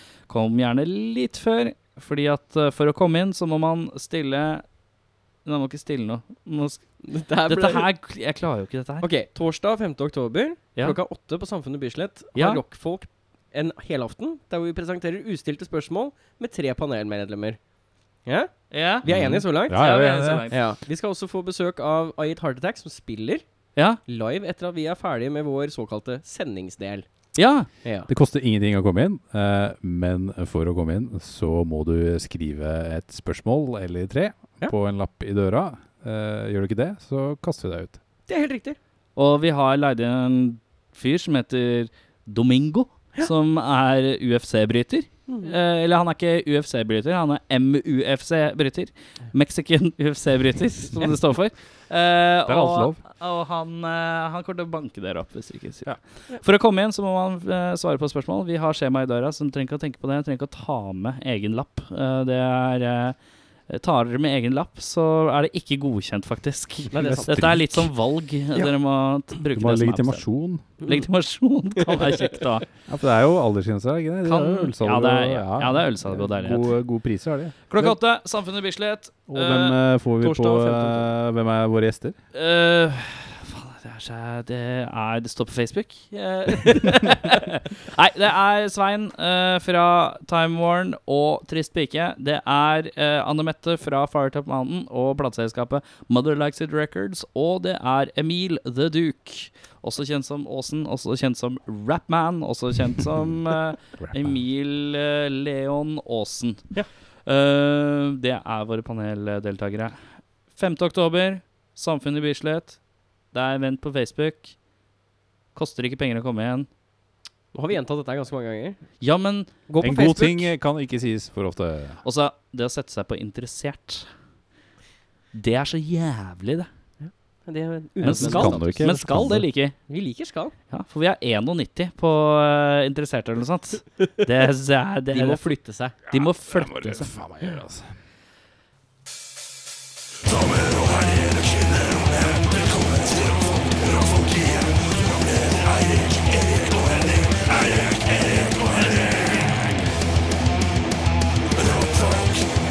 Kom gjerne litt før, fordi at eh, for å komme inn så må man stille Nei, man må ikke stille noe. Nå sk Dette her, dette her Jeg klarer jo ikke dette her. Ok, torsdag 5. oktober Ja. klokka åtte på Samfunnet Bislett har Ja. rockfolk en helaften der vi presenterer ustilte spørsmål med tre panelmedlemmer. Ja, Ja. Vi er enige så langt? Ja, ja, vi er så enige. langt. Ja. Vi skal også få besøk av Ait Heart Attack, som spiller ja. live etter at vi er ferdig med vår såkalte sendingsdel. ja. Ja. Det koster ingenting å komme inn, eh, men for å komme inn så må du skrive et spørsmål eller tre Ja. på en lapp i døra. Eh, gjør du ikke det, så kaster vi deg ut. Det er helt riktig. Og vi har leid inn en fyr som heter Domingo, som er UFC-bryter. Eh, eller han er ikke UFC-bryter, han er MUFC-bryter. Mexican UFC-bryter, som det står for. Eh, Det er alt lov. Og, og han, eh, han kommer til å banke dere opp. Hvis ikke, sier. Ja. For å komme inn så må man eh, svare på spørsmål. Vi har skjema i døra, så du trenger ikke å tenke på det. Du trenger ikke å ta med egen lapp. Eh, det er eh, Tar dere med egen lapp, så er det ikke godkjent, faktisk. Nei, det er sant. Dette er litt som valg. Dere må t- bruke Du må ha det som er bestemt. legitimasjon. Legitimasjon kan være kjekt, da. Ja, for det er jo aldersgrense, er det ikke det? Kan- Det er jo ølsalg ja, det er- og- ja, det er ølsalg og deilighet. Gode, gode priser er det. Klokka åtte, Samfunnet Bislett. Og hvem eh, får vi torsdag på femte eh, Hvem er våre gjester? Eh, faen, det er så Det er Det står på Facebook. Eh, Nei, det er Svein eh, fra Time Warn og Trist pike. Det er eh, Anne Mette fra Firetop Mountain og plateselskapet Mother Likes It Records. Og det er Emil The Duke, også kjent som Åsen, også kjent som Rapman, også kjent som eh, Emil eh, Leon Aasen. Ja. Eh, det er våre paneldeltakere. 5. oktober, Samfunnet i Bislett. Det er event på Facebook. Koster ikke penger å komme igjen. Nå har vi gjentatt dette ganske mange ganger. Ja, men Gå på En god Facebook. ting eh, kan ikke sies for ofte. også det å sette seg på interessert Det er så jævlig, det. Det er en Men uten- skal- kan du ikke. Men skal, det liker vi. Vi liker skal. Ja, for vi er 91 på eh, interesserte eller noe sånt. Det, synes jeg er- det, De må er- flytte seg. de må Det må du flytte seg. faen meg gjøre, altså.